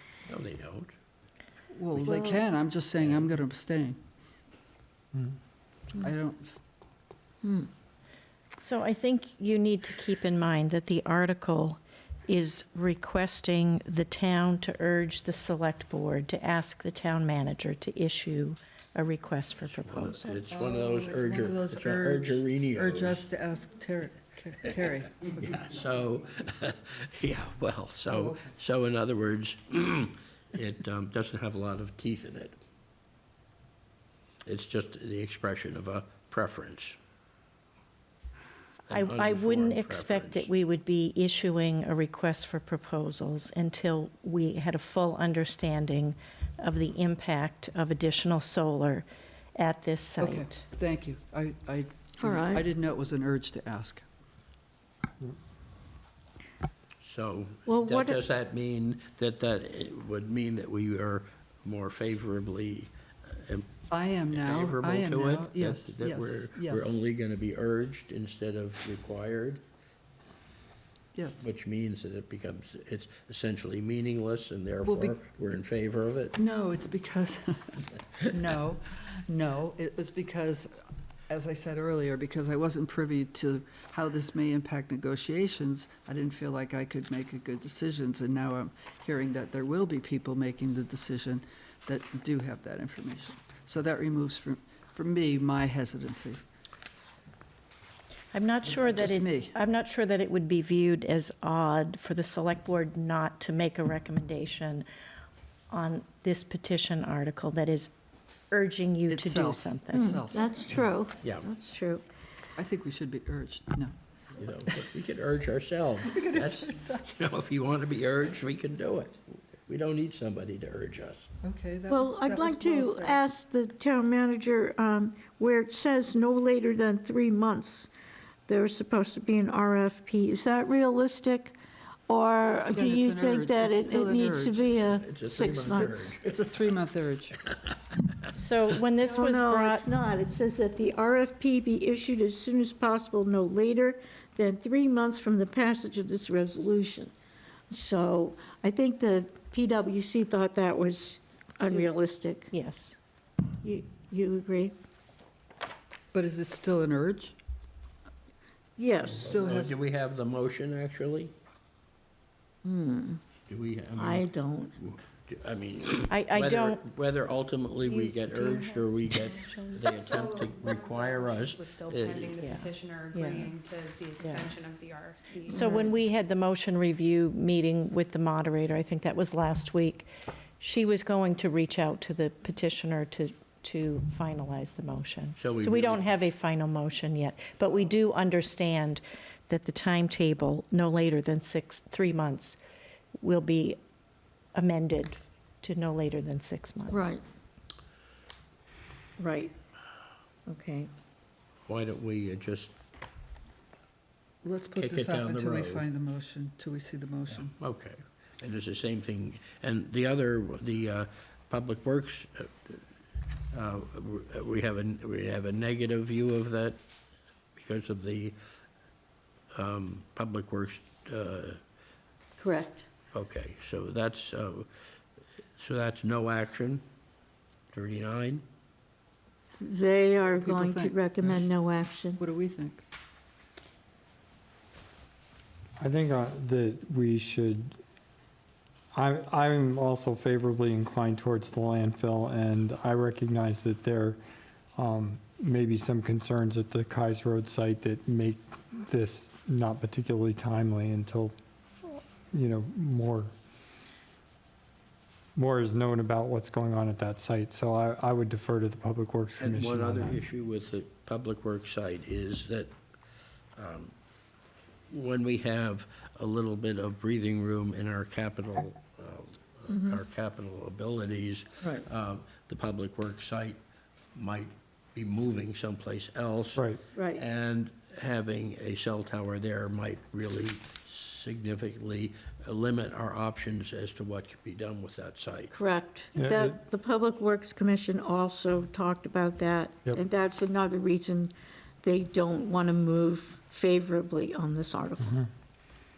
No, they don't. Well, they Well- can, I'm just saying I'm gonna abstain. Hmm. I don't, So I think you need to keep in mind that the article is requesting the town to urge the select board to ask the town manager to issue a request for proposal. It's one of those it's one of urger, those it's an urge, urge urgerinios. us to ask Terry, Ca- Terry. Yeah, so, yeah, well, so, so in other words, it um, doesn't have a lot of teeth in it. It's just the expression of a preference. I, An I wouldn't uninformed expect that preference. we would be issuing a request for proposals until we had a full understanding of the impact of additional solar at this Okay, site. thank you. I, I, All right. I didn't know it was an urge to ask. So, Well, that- what it- does that mean, that that it would mean that we are more favorably uh, I am now, I favorable am to it? now, that- yes, That yes, we're, we're yes, only going to be urged instead of required? yes. Which means that it becomes, it's essentially meaningless, and Well, be- therefore, we're in favor of it. No, it's because, no, no, it was because, as I said earlier, because I wasn't privy to how this may impact negotiations, I didn't feel like I could make a good decisions, and now I'm hearing that there will be people making the decision that do have that information. So that removes from, from me, my hesitancy. I'm not sure that Just it, me. I'm not sure that it would be viewed as odd for the select board not to make a recommendation on this petition article that is urging you to do Itself. something. Mm, Itself. that's true. Yeah. That's true. I think we should be urged, no. You know, but we could urge ourselves. We could urge ourselves. You know, if you want to be urged, we can do it. We don't need somebody to urge us. Okay, that Well, was, I'd like to ask the town manager, um, where it says no later than three months, there's supposed to be an RFP. Is that realistic? Or do it's you an think urge. that It's it still it an needs to urge. be a It's a six three-month months? It's a three-month urge. So when this No, was No, brought, it's not. It says that the RFP be issued as soon as possible, no later than three months from the passage of this resolution. So I think the PWC thought that was unrealistic. yes, You, you agree? But is it still an urge? Yes, Still Uh, has, Do we have the motion, actually? Hmm. Do we, I I mean, don't. do- I mean. I, I whether- don't, Whether ultimately we get urged or we get, they attempt to require us. Was still uh, pending the Yeah. petitioner Yeah. agreeing to the extension of the RFP. so when we had the motion review meeting with the moderator, I think that was last week, she was going to reach out to the petitioner to, to finalize the motion. So we So we really- don't have a final motion yet, but we do understand that the timetable, no later than six, three months, will be amended to no later than six months. Right. Right. Okay. Why don't we uh, just, let's put Kick this it off down the until we road. find the motion, till we see the motion. okay, and it's the same thing. And the other, the uh, Public Works, uh, uh, we have a, we have a negative view of that because of the um, Public Works, uh, Correct. okay, so that's, uh, so that's no action, 39? They are People going to think, yeah. recommend no action. What do we think? I think uh, that we should, I, I'm also favorably inclined towards the landfill, and I recognize that there um, may be some concerns at the Kais Road site that make this not particularly timely until, you know, more, more is known about what's going on at that site. So I, I would defer to the Public Works And Commission on one other that. issue with the public works site is that um, when we have a little bit of breathing room in our capital, um, our capital abilities, Right. um, the public works site might be moving someplace else. Right. Right. And having a cell tower there might really significantly limit our options as to what could be done with that site. Correct. Yeah, That, it- the Public Works Commission also talked about that. Yep. And that's another reason they don't want to move favorably on this article.